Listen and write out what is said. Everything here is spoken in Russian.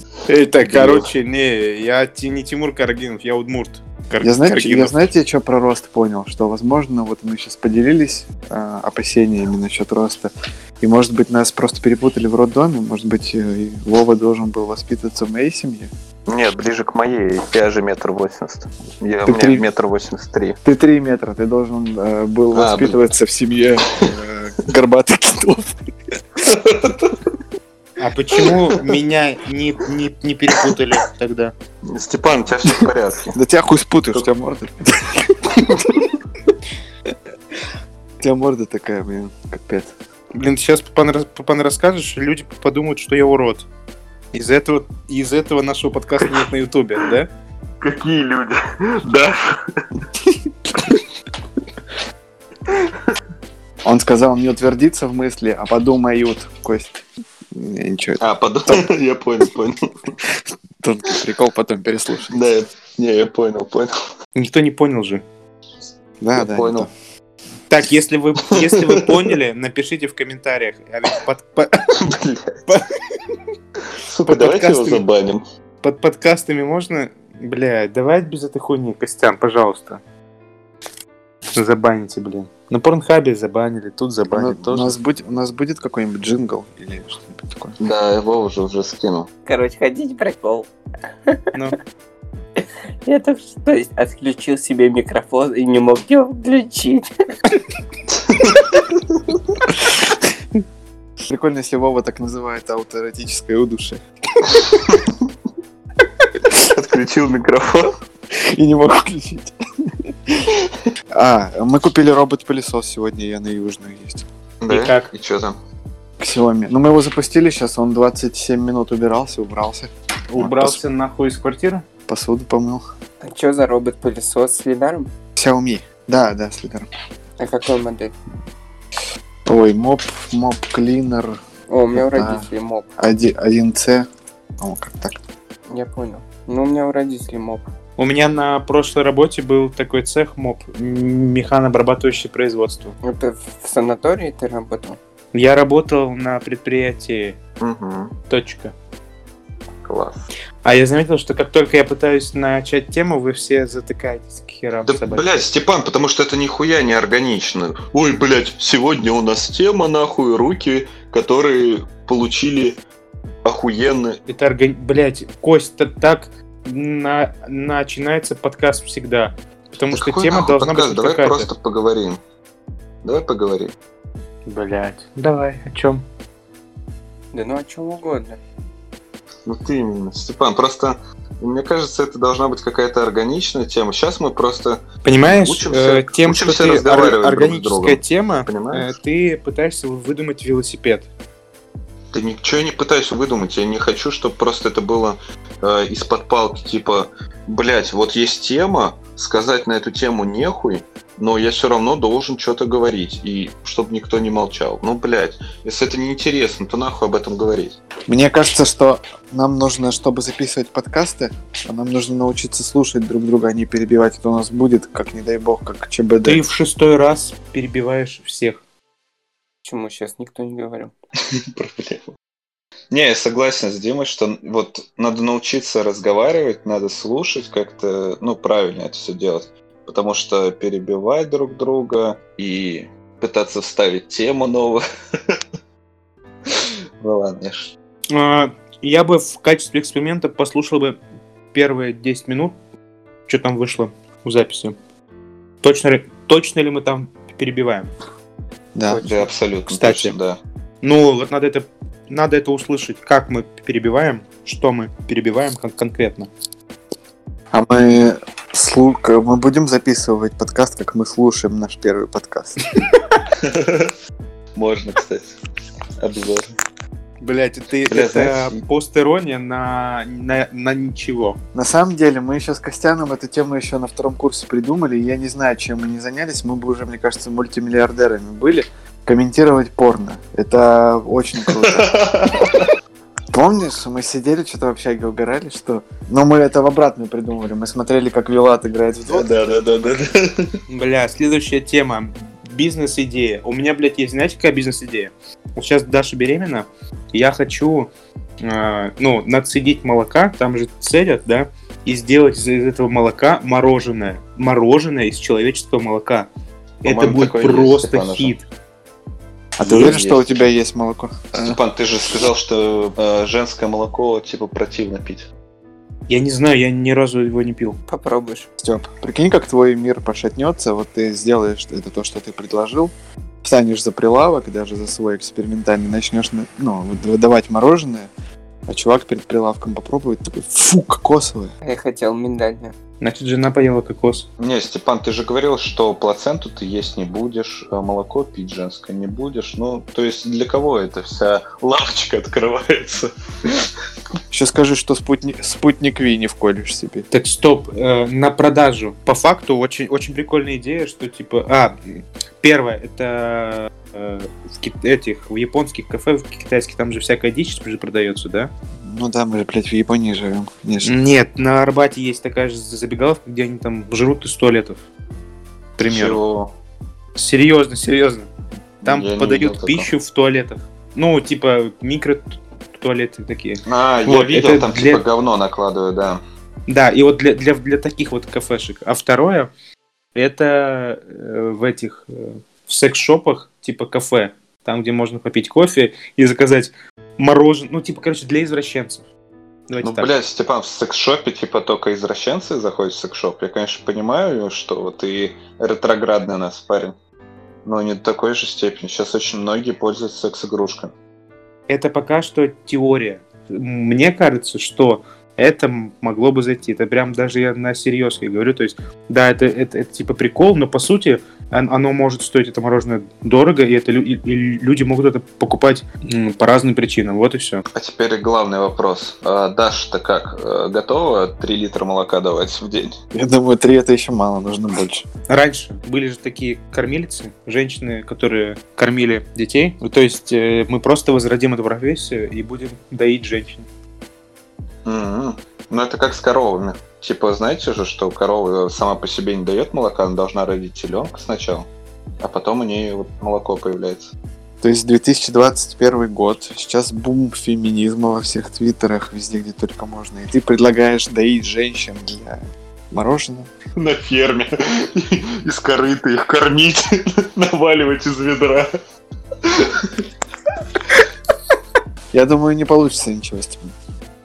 Это, Тимур. Э, короче, не, я ти- не Тимур Каргинов, я Удмурт. Кар- Я знаете, Каргинов. я знаете, что про рост понял? Что, возможно, вот мы сейчас поделились а, опасениями насчет роста. И, может быть, нас просто перепутали в роддоме. Может быть, э, и Вова должен был воспитываться в моей семье. Нет, ближе к моей, я же метр восемьдесят. Я, Ты у меня три- метр восемьдесят три. Ты три метра, ты должен э, был А, воспитываться в семье э, горбатых китов. А почему меня не, не, не перепутали тогда? Степан, у тебя все в порядке. Да тебя хуй спутаешь, у тебя морда. У тебя морда такая, блин, капец. Блин, сейчас папан, рас- папан расскажешь, и люди подумают, что я урод. Из этого, из этого нашего подкаста нет на Ютубе, да? Какие люди? Да. Он сказал не утвердиться в мысли, а подумают, Кость. Не, Ничего, это А, потом... Я понял, понял. тонкий прикол, потом переслушай. Да, я- не, я понял, понял. Никто не понял же. Да, Я А, да. понял. это. Так, если вы, если вы поняли, напишите в комментариях. А ведь под, по- Блядь. Сука, Под давайте его подкастами. забаним. под подкастами можно... Бля, давай без этой хуйни, Костян, пожалуйста. Забаните, блин. На Порнхабе забанили, тут Ну, забанили У тоже. нас будет- у нас будет какой-нибудь джингл или что-нибудь такое. Да, его уже уже скинул. Короче, хотите прикол? Ну. Я только что то есть, отключил себе микрофон и не мог его включить. Прикольно, если Вова так называет аутоэротическое удушье. Отключил микрофон. И не могу включить. А, мы купили робот-пылесос сегодня, я на Южную есть. И как? И что там? Xiaomi. Ну, мы его запустили сейчас, он 27 минут убирался, убрался. ну, Убрался нахуй из квартиры? Посуду помыл. А что за робот-пылесос с лидаром? Xiaomi. Да, да, слидар. А какой модель? Ой, моп, моп клинер О, у меня у Да. родителей моб. 1C. О, как так. Я понял. Ну, у меня у родителей моб. У меня на прошлой работе был такой цех МОП, м, механообрабатывающее производство. Это в в санатории ты работал? Я работал на предприятии Мгм. точка. Класс. А я заметил, что как только я пытаюсь начать тему, вы все затыкаетесь к херам Да, собачьим. блядь, Степан, потому что это нихуя не органично. Ой, блядь, сегодня у нас тема, нахуй, руки, которые получили охуенно. Это органи... Блядь, Кость, та- так на- начинается подкаст всегда. Потому Да что Ну, какой тема нахуй должна подкаст? быть хоть Давай какая-то. просто поговорим. Давай поговорим. Блядь. Давай, о чем? Да ну, о чем угодно. Вот Ну, именно, Степан, просто мне кажется, это должна быть какая-то органичная тема. Сейчас мы просто... Понимаешь, Учимся- э, тем, что учимся ты ор- разговаривать друг с органическая другом. тема, Понимаешь? э, ты пытаешься выдумать велосипед. Да ничего я не пытаюсь выдумать. Я не хочу, чтобы просто это было э, из-под палки. Типа, блядь, вот есть тема, сказать на эту тему нехуй, но я все равно должен что-то говорить. И чтобы никто не молчал. Ну, блядь, если это неинтересно, то нахуй об этом говорить. Мне кажется, что нам нужно, чтобы записывать подкасты, нам нужно научиться слушать друг друга, а не перебивать. Это у нас будет, как не дай бог, как ЧБД. Ты в шестой раз перебиваешь всех. Почему сейчас никто не говорил? Проблема. Не, я согласен с Димой, что вот надо научиться разговаривать, надо слушать как-то, ну, правильно это все делать. Потому что перебивать друг друга и пытаться вставить тему новую. Ну ладно, я ж- А, Я бы в качестве эксперимента послушал бы первые 10 минут, что там вышло в записи. Точно ли, точно ли мы там перебиваем? Да. да, абсолютно. Кстати. точно, да. Ну, вот надо это, надо это услышать, как мы перебиваем, что мы перебиваем кон- конкретно. А мы, слу- к- мы будем записывать подкаст, как мы слушаем наш первый подкаст. Можно, кстати. Обзор. Блять, это, Бля, это знаешь- постерония на, на, на ничего. На самом деле, мы еще с Костяном эту тему еще на втором курсе придумали. и Я не знаю, чем мы не занялись. Мы бы уже, мне кажется, мультимиллиардерами были. Комментировать порно. Это очень круто. Помнишь, мы сидели, что-то в общаге угорали, что... Но мы это в обратную придумывали. Мы смотрели, как Вилат играет в Да, доту. Ну да, да, да, да. Бля, следующая тема. Бизнес-идея. У меня, блядь, есть, знаете, какая бизнес-идея? Вот сейчас Даша беременна, я хочу, э, ну, нацедить молока, там же цедят, да, и сделать из, из этого молока мороженое. Мороженое из человеческого молока. По-моему, Это будет такое есть, просто Степаныч. хит. А ты уверен, что у тебя есть молоко? Типа, Степан, ты же сказал, что э, женское молоко типа противно пить. Я не знаю, я ни разу его не пил. Попробуешь. Степ, прикинь, как твой мир пошатнется, вот ты сделаешь это то, что ты предложил, встанешь за прилавок, даже за свой экспериментальный, начнешь на- ну, выд- выдавать мороженое, а чувак перед прилавком попробует, такой, фу, кокосовое. А Я хотел миндальное. Значит, жена поела кокос. Не, Степан, ты же говорил, что плаценту ты есть не будешь, а молоко пить женское не будешь. Ну, то есть для кого эта вся лавочка открывается? Еще скажи, что спутник, спутник Ви не вколешь себе. Так, стоп, э, на продажу. По факту очень, очень прикольная идея, что типа... А, первое, это э, в ки- этих, в японских кафе, в китайских, там же всякая дичь же продается, да? Ну да, мы же, блядь, в Японии живем. конечно. Нет, на Арбате есть такая же забегаловка, где они там жрут из туалетов. К примеру. Чего? Серьезно, серьезно. Там Я не видел подают такого. пищу в туалетах. Ну, типа, микро туалеты такие. А, я Вот, видел, это там для- типа говно накладывают, да. Да, и вот для, для, для таких вот кафешек. А второе, это э, в этих э, в секс-шопах, типа кафе, там, где можно попить кофе и заказать мороженое. Ну, типа, короче, для извращенцев. Давайте Ну, так. блядь, Степан, в секс-шопе типа только извращенцы заходят в секс-шоп. Я, конечно, понимаю, что ты ретроградный у нас парень. Но не до такой же степени. Сейчас очень многие пользуются секс-игрушками. Это пока что теория. Мне кажется, что это могло бы зайти. Это прям даже я на серьезке говорю. То есть, да, это, это, это типа прикол, но по сути он- оно может стоить это мороженое дорого, и, это, лю- и- и люди могут это покупать м, по разным причинам. Вот и все. А теперь главный вопрос. А, Даша-то как? э, Готова 3 литра молока давать в день? Я думаю, три это еще мало, нужно больше. Раньше были же такие кормилицы, женщины, которые кормили детей. Ну, То есть э, мы просто возродим эту профессию и будем доить женщин. Мгм. Ну, это как с коровами. Типа, знаете же, что корова сама по себе не дает молока, она должна родить теленка сначала, а потом у нее вот молоко появляется. То есть 2021 год, сейчас бум феминизма во всех твиттерах, везде, где только можно. И ты предлагаешь доить женщин для мороженого. На ферме. Из корыта их кормить, наваливать из ведра. Я думаю, не получится ничего, Степан.